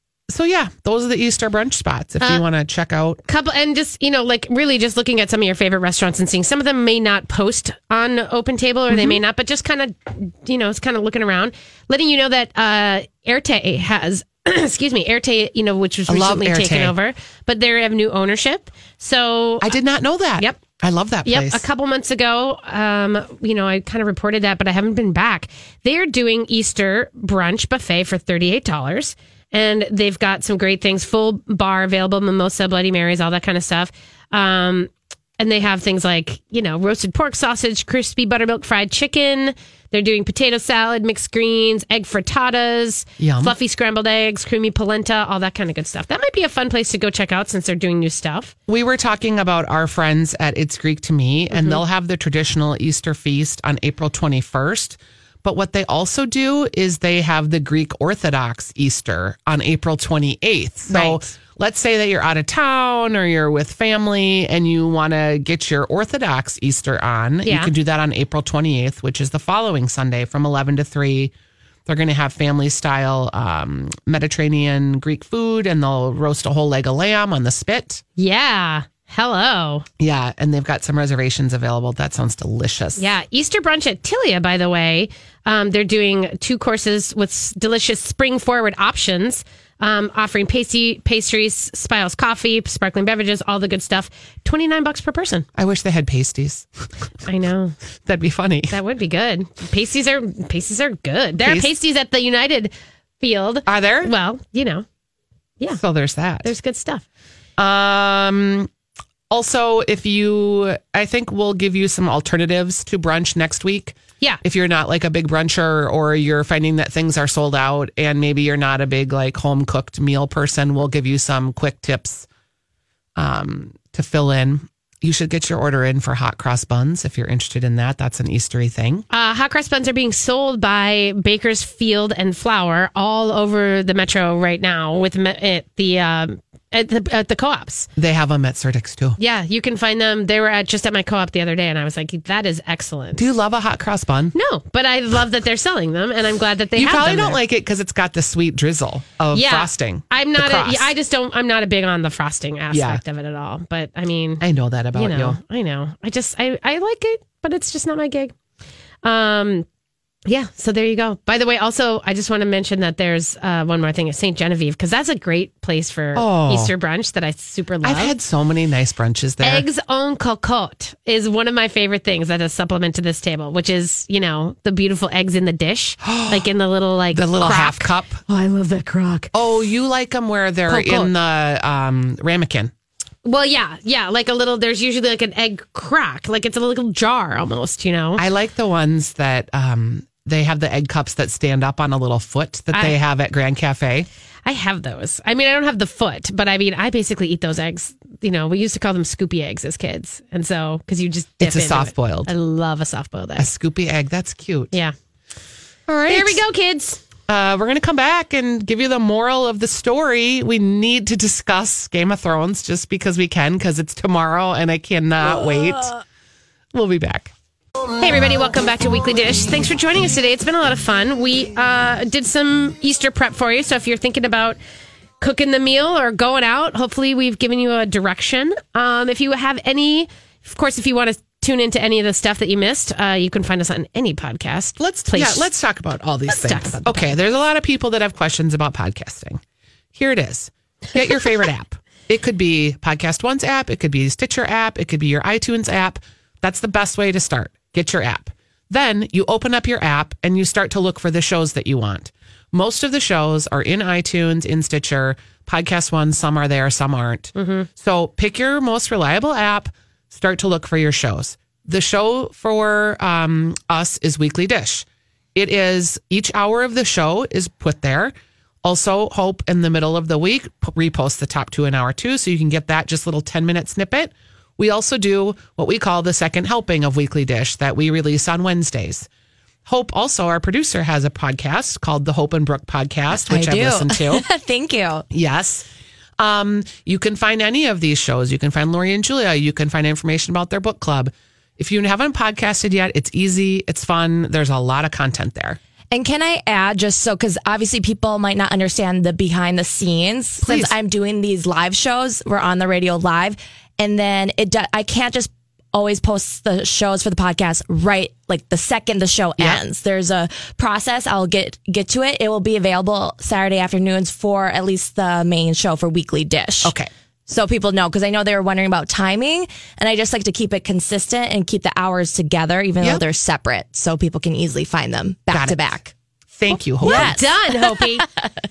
so yeah, those are the Easter brunch spots if Uh, you want to check out. couple and just you know like really just looking at some of your favorite restaurants and seeing some of them may not post on open table or they Mm-hmm. may not but just kind of you know it's kind of looking around letting you know that uh airte has excuse me airte you know which was I love recently taken Airte. over but they have new ownership so I did not know that. Yep. I love that Yep, place. a couple months ago, um, you know, I kind of reported that, but I haven't been back. They are doing Easter brunch buffet for $38. And they've got some great things full bar available, mimosa, Bloody Marys, all that kind of stuff. Um, and they have things like, you know, roasted pork sausage, crispy buttermilk fried chicken. They're doing potato salad, mixed greens, egg frittatas, Yum. fluffy scrambled eggs, creamy polenta, all that kind of good stuff. That might be a fun place to go check out since they're doing new stuff. we were talking about our friends at It's Greek to Me, Mm-hmm. and they'll have the traditional Easter feast on April 21st. But what they also do is they have the Greek Orthodox Easter on April 28th. So Right. let's say that you're out of town or you're with family and you want to get your Orthodox Easter on. You Yeah. can do that on April 28th, which is the following Sunday from 11 to 3. They're going to have family style um, Mediterranean Greek food and they'll roast a whole leg of lamb on the spit. Yeah. Hello. Yeah, and they've got some reservations available. That sounds delicious. Yeah, Easter brunch at Tilia, by the way. Um, they're doing two courses with s- delicious spring forward options, um, offering pasty, pastries, Spiles coffee, sparkling beverages, all the good stuff. 29 bucks per person. I wish they had pasties. I know. That'd be funny. That would be good. Pasties are pasties are good. There are Pas- pasties at the United Field. Are there? Well, you know, so there's that. there's good stuff. um also if you I think we'll give you some alternatives to brunch next week. Yeah. If you're not like a big bruncher or you're finding that things are sold out and maybe you're not a big like home cooked meal person, we'll give you some quick tips um to fill in. You should get your order in for hot cross buns if you're interested in that. That's an Eastery thing. Uh, hot cross buns are being sold by Bakersfield and Flour all over the metro right now with me- at the um, at the at the co-ops. They have them at Certix too. Yeah, you can find them. They were at just at my co-op the other day, and I was like, "That is excellent." Do you love a hot cross bun? no, but I love that they're selling them, and I'm glad that they. you have probably them don't there. like it because it's got the sweet drizzle of frosting. I'm the not. cross. A, I just don't. I'm not a big on the frosting aspect of it at all. But I mean, I know that about you. you know, I know. I just I I like it, but it's just not my gig. Um yeah, so there you go. By the way, also I just want to mention that there's uh, one more thing at St. Genevieve because that's a great place for Oh. Easter brunch that I super love. I've had so many nice brunches there. Eggs en cocotte is one of my favorite things that is supplement to this table, which is you know the beautiful eggs in the dish, like in the little like the little crock. half cup. Oh, I love that crock. Oh, you like them where they're Cold, cold. in the um, ramekin. Well, yeah, yeah, like a little. There's usually like an egg crock, like it's a little jar almost, you know. I like the ones that um, they have the egg cups that stand up on a little foot that they have at Grand Cafe. I have those. I mean, I don't have the foot, but I mean, I basically eat those eggs. You know, we used to call them scoopy eggs as kids, and so because you just dip It's a into it. soft-boiled. I love a soft boiled A egg. scoopy egg. That's cute. Yeah. All right. Here we go, kids. Uh, we're going to come back and give you the moral of the story. We need to discuss Game of Thrones just because we can, because it's tomorrow and I cannot wait. We'll be back. Hey, everybody, welcome back to Weekly Dish. Thanks for joining us today. It's been a lot of fun. We uh, did some Easter prep for you, so if you're thinking about cooking the meal or going out, hopefully we've given you a direction. Um, if you have any, of course, if you want to tune into any of the stuff that you missed, uh, you can find us on any podcast. Let's place. yeah, let's talk about all these talk things. about the okay, there's a lot of people that have questions about podcasting. Here it is. Get your favorite app. It could be Podcast One's app, it could be Stitcher app, it could be your iTunes app. That's the best way to start. Get your app. Then you open up your app and you start to look for the shows that you want. Most of the shows are in iTunes, in Stitcher, Podcast One, some are there, some aren't. Mm-hmm. So pick your most reliable app, start to look for your shows. The show for um, us is Weekly Dish. It is each hour of the show is put there. Also, Hope in the middle of the week p- reposts the top two an hour too, so you can get that just little 10 minute snippet. We also do what we call the second helping of Weekly Dish that we release on Wednesdays. Hope also, our producer, has a podcast called the Hope and Brooke Podcast, which I I've do. listened to. Thank you. Yes. Um, you can find any of these shows. You can find Lori and Julia. You can find information about their book club. If you haven't podcasted yet, it's easy, it's fun. There's a lot of content there. And can I add just so because obviously people might not understand the behind the scenes Please. since I'm doing these live shows, we're on the radio live, and then it do, I can't just always post the shows for the podcast right like the second the show ends. There's a process. I'll get get to it. It will be available Saturday afternoons for at least the main show for Weekly Dish. Okay. so people know because I know they were wondering about timing, and I just like to keep it consistent and keep the hours together, even though Yep. they're separate, so people can easily find them back Got to it. back. Thank you. Hope. Yes. Done, Hopi.